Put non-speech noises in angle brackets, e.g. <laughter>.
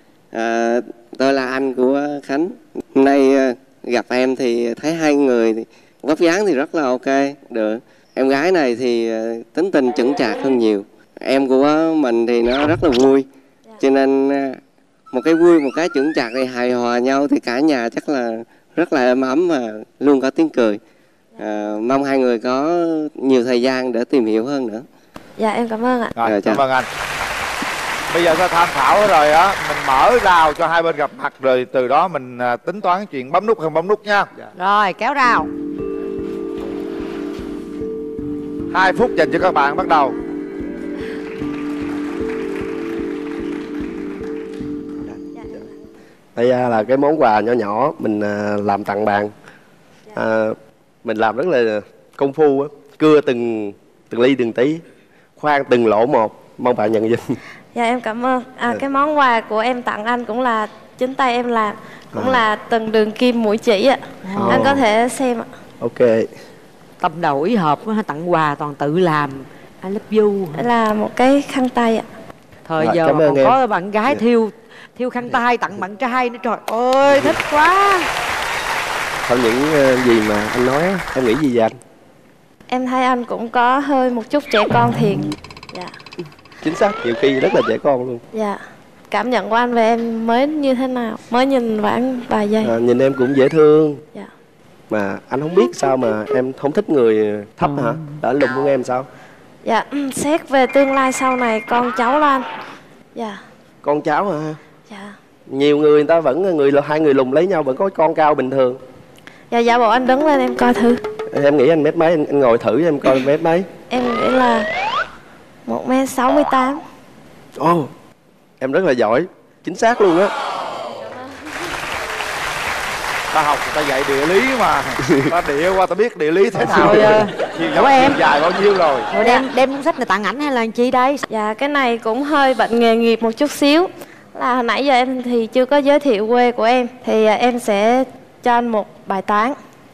À, Tôi là anh của Khánh. Hôm nay à, gặp em thì thấy hai người thì vóc dáng thì rất là ok được gái này thì à, tính tình chững chạc hơn nhiều. Em của mình thì nó rất là vui. Cho nên à, một cái vui một cái chững chạc thì hài hòa nhau thì cả nhà chắc là rất là êm ấm và luôn có tiếng cười. À, Mong hai người có nhiều thời gian để tìm hiểu hơn nữa. Dạ em cảm ơn ạ. Rồi Dạ, cảm ơn anh. Bây giờ ta tham khảo rồi á mình mở rào cho hai bên gặp mặt rồi từ đó mình tính toán chuyện bấm nút không bấm nút nha. Rồi kéo rào hai phút dành cho các bạn bắt đầu. Đây à, là cái món quà nhỏ nhỏ mình à, làm tặng bạn. À, mình làm rất là công phu á cưa từng từng ly từng tí khoan từng lỗ một mong bạn nhận dùng Dạ em cảm ơn. À, Dạ. Cái món quà của em tặng anh cũng là chính tay em làm Cũng À. là từng đường kim mũi chỉ ạ. Ồ. Anh có thể xem ạ. Ok tâm đầu ý hợp quá, tặng quà toàn tự làm. I love you Đây là một cái khăn tay ạ. Thời Rồi, giờ cảm mà còn em. có bạn gái Dạ. thiêu thiêu khăn tay tặng bạn trai nữa. Trời ơi thích quá. Sau những ờ, gì mà anh nói em nghĩ gì về anh? Em thấy anh cũng có hơi một chút trẻ con thiệt. Dạ. Chính xác nhiều khi rất là trẻ con luôn. Dạ. Cảm nhận của anh về em mới như thế nào? Mới nhìn khoảng vài giây. À, nhìn em cũng dễ thương. Dạ mà anh không biết sao mà em không thích người thấp hả? Đã lùn hơn em sao? Dạ Xét về tương lai sau này con cháu đó anh. Dạ. Con cháu hả? Dạ. Nhiều người người ta vẫn người là hai người lùn lấy nhau vẫn có con cao bình thường. Dạ giả bộ anh đứng lên em coi thử. Em nghĩ anh mét mấy anh, anh ngồi thử em coi mét mấy. Em nghĩ là một mét sáu mươi tám. Ồ em rất là giỏi chính xác luôn á ta học ta dạy địa lý mà. <laughs> Ta địa qua ta biết địa lý thế nào. Rồi, ờ, em. dài bao nhiêu rồi? Rồi đem đem cuốn sách này tặng ảnh hay là chi đây? Dạ cái này cũng hơi bệnh nghề nghiệp một chút xíu. Là hồi nãy giờ em thì chưa có giới thiệu quê của em. Thì à, em sẽ cho anh một bài toán.